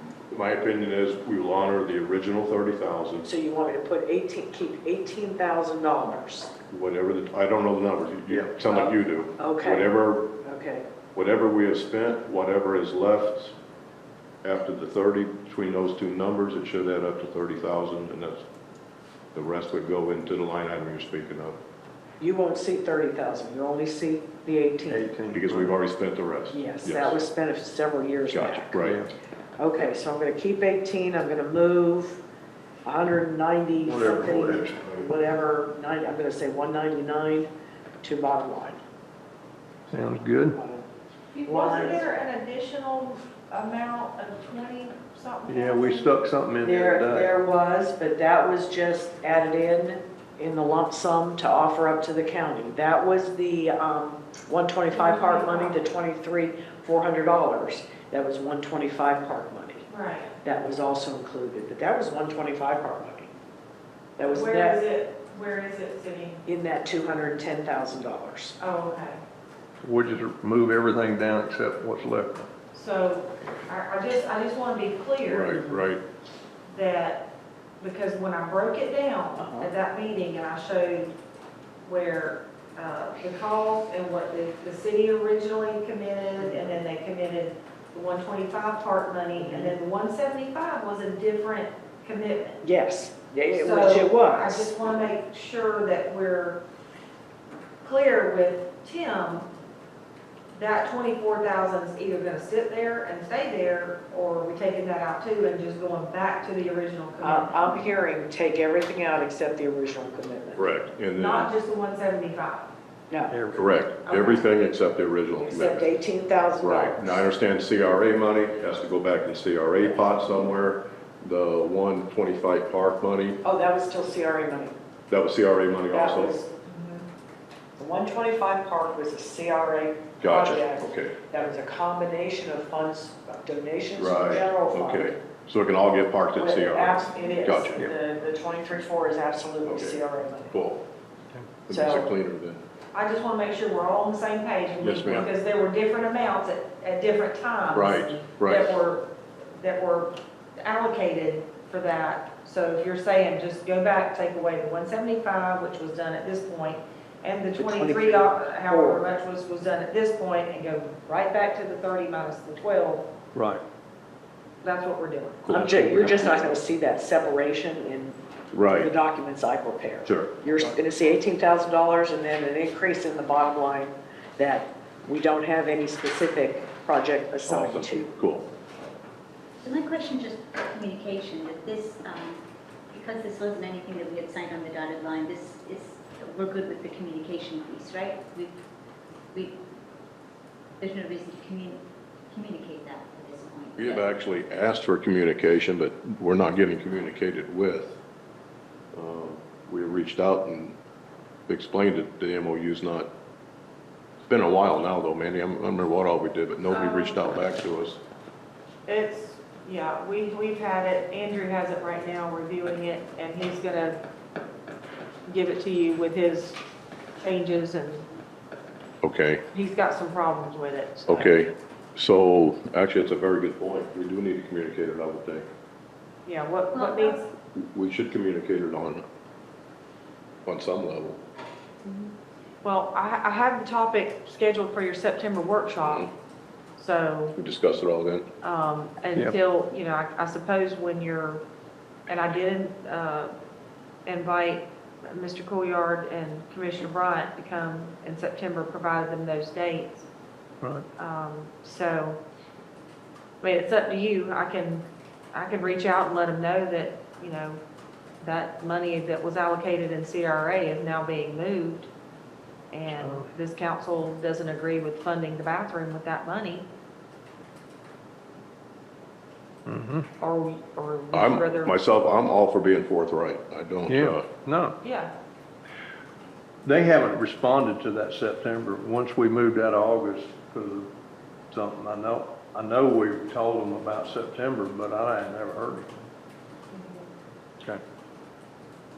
My opinion is we will honor the original thirty thousand, So you want me to put 18, keep $18,000? whatever the, I don't know the numbers, you, you Yeah. sound like you do. Oh, Okay. Whatever, Okay, whatever we have spent, whatever is left after the thirty, between those two numbers, it should add up to thirty thousand, and that's, the rest would go into the line item you're speaking of, you won't see 30,000, you only see the 18. Eighteen. because we've already spent the rest. Yes, that was spent several years Gotcha, back. right. Okay, so I'm going to keep 18, I'm going to move 190 Whatever, something, whatever. whatever, 90, I'm going to say 199 to bottom line. Sounds good. Uh, Wasn't there an additional amount of twenty something? Yeah, we stuck something in There, there today. there was, but that was just added in, in the lump sum to offer up to the county. That was the um, 125 park money, the 23, $400. That was 125 park money. Right. That was also included, but that was 125 park money. That was Where is that, it, where is it sitting? in that $210,000. Oh, okay. We'll just move everything down except what's left. So I, I just, I just want to be clear Right, right. that, because when I broke it down Uh-huh. at that meeting and I showed where uh, the cost and what the, the city originally committed, and then they committed the 125 part money, and then the 175 was a different commitment. Yes, yeah, it So, was, it I was. just want to make sure that we're clear with Tim, that twenty-four thousand is either gonna sit there and stay there, or we're taking that out too and just going back to the original I- commitment. Uh, I'm hearing take everything out except the original commitment. Correct, and Not then, just the one seventy-five. No, correct, everything except the original except commitment. $18,000. Right, now I understand CRA money has to go back in CRA pot somewhere. The one twenty-five park money, Oh, that was still CRA money. that was CRA money That also? was, the 125 park was a CRA Gotcha, project. okay, That was a combination of funds, donations from right, general fund. okay. So it can all get parked in But it CRA? abs- It is. Gotcha. The, the 23-4 is absolutely Okay. CRA money. Cool. That makes So- it cleaner then. I just want to make sure we're all on the same page. Yes, ma'am. Because there were different amounts at, at different times. um, Right, right. That were, that were allocated for that. So if you're saying, just go back, take away the one seventy-five, which was done at this point, and the The twenty-three, however much was, was done at this point, and go right back to the thirty minus the twelve, Right. that's what we're doing. Cool. I'm ju- You're just not going to see that separation in the Right, documents I prepare. sure. You're going to see $18,000 and then an increase in the bottom line that we don't have any specific project assigned to. Awesome, cool. So my question just for communication, that this, um, because this wasn't anything that we had signed on the dotted line, this is, we're good with the communication piece, right? We, we, there's no reason to commu- communicate that at this point. We have actually asked for communication, but we're not getting communicated with. Um, We have reached out and explained that the MOU's not, it's been a while now though, Mandy, I don't remember what all we did, but nobody reached out back to us. It's, yeah, we, we've had it, Andrew has it right now, reviewing it, and he's gonna give it to you with his changes, and Okay, he's got some problems with it, so. okay, so actually, it's a very good point, we do need to communicate it, I would think. Yeah, what, Well, what needs, We should communicate it on, on some level. well, I, I have the topic scheduled for your September workshop, so, We discussed it all then. um, Yeah. until, you know, I, I suppose when you're, and I did, uh, invite Mr. Coolyard and Commissioner Bryant to come in September, provided them those dates. Right. Um, so, I mean, it's up to you. I can, I can reach out and let them know that, you know, that money that was allocated in CRA is now being moved. And Sure. this council doesn't agree with funding the bathroom with that money, Mm-hmm. or, we- or would you I'm, rather. myself, I'm all for being forthright, I don't, uh, Yeah, no, Yeah, they haven't responded to that September. Once we moved out of August to something, I know, I know we told them about September, but I had never heard it. Okay.